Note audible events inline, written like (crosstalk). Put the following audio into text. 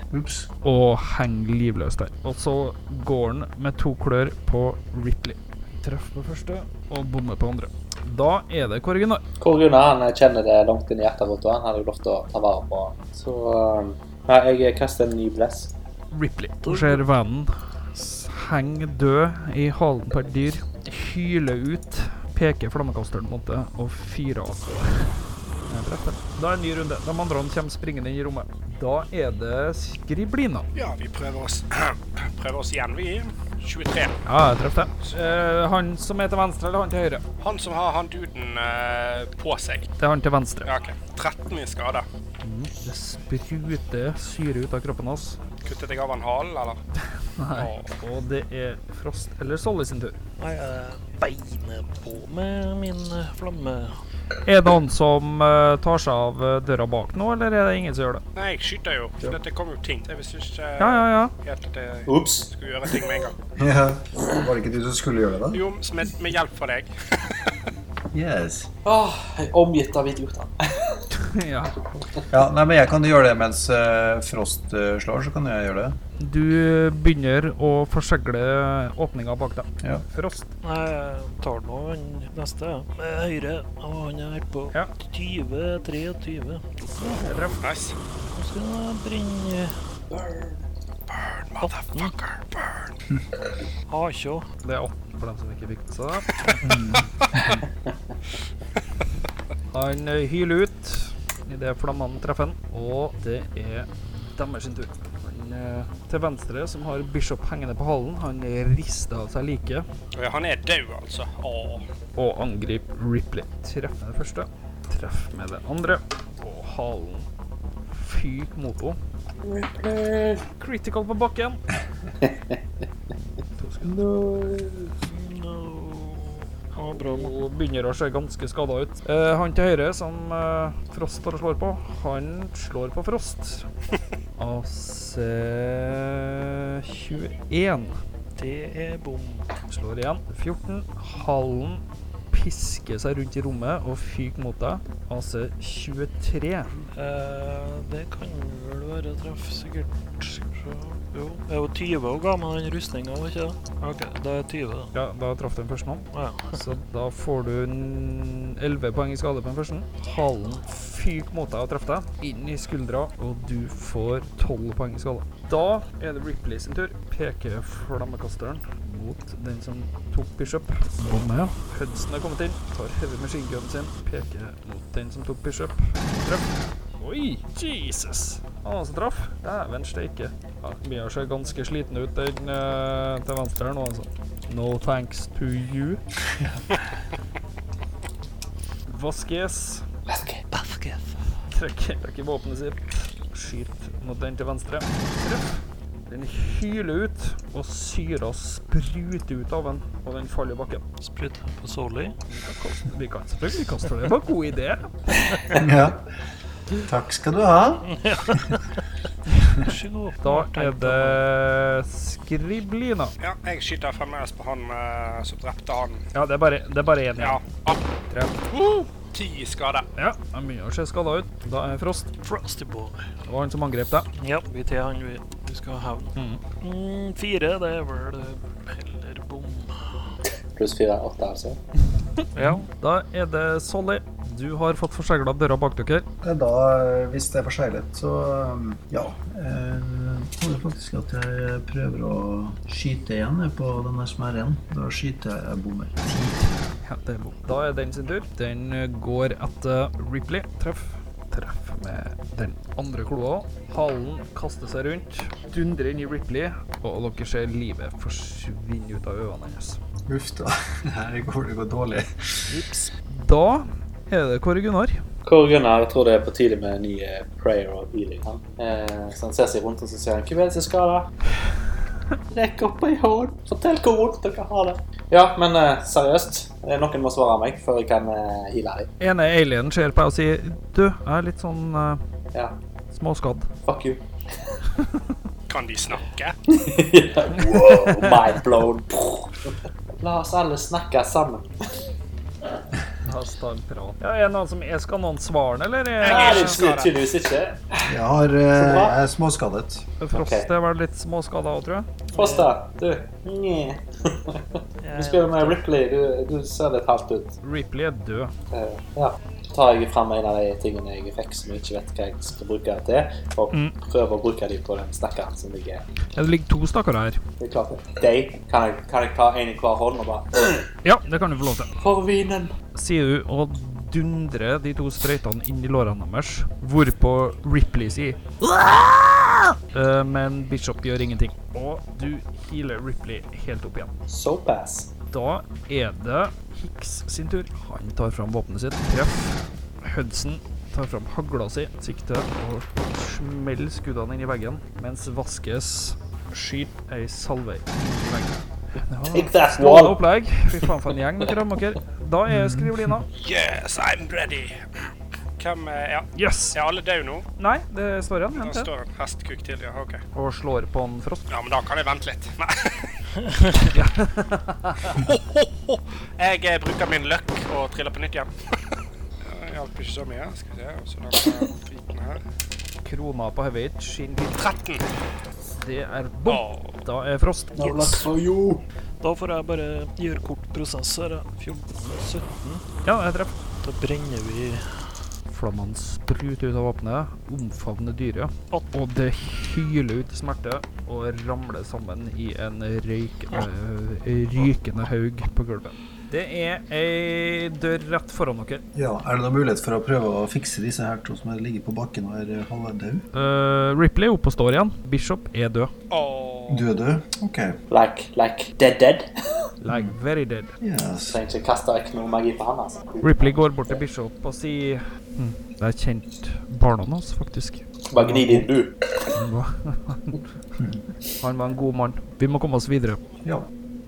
Ups. og henger livløs der. Og så går han med to klør på Ripley. Treff på første og bommer på andre. Da er det Korgen, da. Hvor Gunnar han eh, kjenner det langt inn i hjerterota. Han hadde jo lov til å ta vare på han. Så um, ja, jeg kaster en ny bless. Ripley. Hun ser vennen s- henge død i halen på et dyr, hyler ut, peker flammekasteren mot det og fyrer av. Jeg treffer. Da er det en ny runde. De andre kommer springende inn i rommet. Da er det Skriblina. Ja, vi prøver oss, (clears throat) prøver oss igjen, vi. 23. Ja, jeg treffer. Eh, han som er til venstre, eller han til høyre? Han som har han duden eh, på seg. Det er han til venstre. Ja, OK. 13 i skade. Det spruter syre ut av kroppen hans. Kuttet jeg av han halen, eller? Nei. Åh. Og det er Frost eller Solly sin tur. Nei, jeg beiner på med min eh, flamme. Er det han som eh, tar seg av eh, døra bak nå, eller er det ingen som gjør det? Nei, jeg skyter jo. For dette kom jo ting. Jeg visste ikke eh, Ja, ja, ja. helt at jeg Ops. skulle gjøre ting med en gang. Ja. Var det ikke du som skulle gjøre det, da? Jo, med, med hjelp fra deg. Yes. Åh, jeg er omgitt av idioter. (laughs) ja. Ja, nei, men jeg kan gjøre det mens eh, Frost eh, slår, så kan jeg gjøre det. Du begynner å forsegle åpninga bak deg. Ja. Frost. Nei, jeg tar nå han neste, ja. Med høyre. Og han er helt på Ja. 20, 23. Jeg treffer. Nice. Nå skal jeg brenne Burn, motherfucker. Burn. (laughs) Hakjå. Det er 18 for dem som ikke fikk det seg. Han eh, hyler ut idet flammene treffer han, og det er deres sin tur. Han eh, til venstre, som har Bishop hengende på halen, han rister av seg liket. Ja, Han er død, altså. Åh. og angrip Ripley. Treff med det første, treff med det andre, og halen fyk mot henne. Critical på bakken. To sekunder. No. Ja, bra. mann. Hun begynner å se ganske skada ut. Eh, han til høyre som eh, Frost står og slår på, han slår på (laughs) Frost. AC 21. Det er bom. Slår igjen. 14. Halen pisker seg rundt i rommet og fyker mot deg. AC 23. Eh, det kan vel være treff, sikkert. Skal vi se. Jo, det er jo 20 hun ga meg den rustninga, var ikke det? OK, da er 20, da. Ja, da traff den første nå. Ja, (laughs) ja. Så da får du n- 11 poeng i skade på den første. Halen fyker mot deg og treffer deg inn i skuldra, og du får 12 poeng i skade. Da er det Ripley sin tur. Peker flammekasteren mot den som tok Bishop. Bomme, Sånn, ja. Hudson er kommet inn. Tar heavy machine gun sin. Peker mot den som tok Bishop. Treff. Oi, Jesus! Han som traff. Dæven steike. Ja, Begynner å se ganske sliten ut, den eh, til venstre her nå, altså. No thanks to you. Vasques trekker, trekker våpenet sitt, skyter mot den til venstre. Treff. Den hyler ut, og syra spruter ut av den, og den faller i bakken. Sprutt på Solly. Vi kan selvfølgelig kaste for det. Det var en god idé. (laughs) Ja. Takk skal du ha. Vær så god. Da er det Skriblina. Ja, jeg skyter fremdeles på han eh, som drepte han. Ja, det er bare det er bare én Ja. igjen. Ah, Treff. Ti i skade. Ja, han begynner å se skada ut. Da er Frost. Frosty boy. Det var han som angrep deg. Ja, vi til han vi, vi skal ha hevn. Mm. Mm, fire, det er vel eh, heller bom. Pluss fire er åtte, altså. Ja. Da er det Solly. Du har fått forsegla døra bak dere. Eh, Da, eh, hvis det er forseglet, så um, ja. Jeg tror jeg faktisk at jeg eh, prøver å skyte igjen jeg, på den der som er igjen. Da skyter jeg bommer. Ja, det er bom. Da er den sin tur. Den eh, går etter eh, Ripley. Treff. treff med den andre kloa. Halen kaster seg rundt, dundrer inn i Ripley, og dere ser livet forsvinne ut av øynene hennes. Uff da. (laughs) Her går det går dårlig. Da er det Kåre Gunnar. Kåre Gunnar jeg tror det er på tide med nye prayer og healing. Han. Eh, så han ser seg rundt og så sier han, hvem er det som er skada? (laughs) Rekk opp ei hånd. Fortell hvor vondt dere har det. Ja, men eh, seriøst. eh, Noen må svare meg før jeg kan eh, heale deg. ene alienen ser på deg og sier Du, jeg er litt sånn eh, Ja, småskadd. fuck you. (laughs) Kan de snakke? wow, mind blown. La oss alle snakke sammen. Ja, er det noen som er Skal noen svare, eller? Nei, Er, det er tydeligvis ikke. Jeg, har, eh, jeg er småskadet. Frost er vel litt småskada òg, tror jeg. Frosta, du. Nye. (laughs) Du spiller med Ripley. Du, du ser litt halvt ut. Ripley er død. Eh, ja. Så tar jeg fram en av de tingene jeg fikk som jeg ikke vet hva jeg skal bruke det til, og Mm. prøver å bruke dem på den stakkaren som ligger Ja, det ligger to stakkarer her. Det er klart, de kan jeg, kan jeg ta en i hver hånd og bare Ja, det kan du få lov til. For vinen! Sier du og dundrer de to sprøytene inn i lårene deres, hvorpå Ripley sier Eh, Men Bishop gjør ingenting. Og du healer Ripley helt opp igjen. Sopass. Da er det Hicks sin tur. Han tar fram våpenet sitt. Treff. Hudson tar fram hagla si, sikter og smeller skuddene inn i veggen, mens Vaskes skyter ei salve inn i veggen. Ja, Take that Strålende wall! opplegg. Fy faen for en gjeng dere har med dere. Da er skrivelina. Yes, I'm ready. Hvem eh, ja. Yes! Er alle døde nå? Nei, det står igjen. Da en til. står en hestkuk til, ja. OK. Og slår på en frost. Ja, men da kan jeg vente litt. (laughs) Nei. jeg eh, bruker min løkk og triller på nytt igjen. Det hjalp ikke så mye. Skal vi se. Og så den eh, driten her. Krona på hodet ditt skinner litt. 13. Det er bom. Da er frost. No luck for you! Da får jeg bare gjøre kort prosess her. ja. 14, 17. Ja, jeg treffer. Da brenner vi Flammene spruter ut av våpenet, omfavner dyret, Åt. og det hyler ut smerte og ramler sammen i en røykende, rykende haug på gulvet. Det er ei dør rett foran dere. Ja, Er det noen mulighet for å prøve å fikse disse her to som ligger på bakken og er eh, halvdau? Eh, Ripley er oppe og står igjen. Bishop er død. Åh. Døde? OK. Like, like, dead dead. Like very dead. Yes. Trenger ikke kaste vekk noe magi på han, altså. Ripley går bort til Bishop og sier hm, Det er kjent barna hans, faktisk. Bare gni det inn, du. Han var, (laughs) han var en god mann. Vi må komme oss videre. Ja.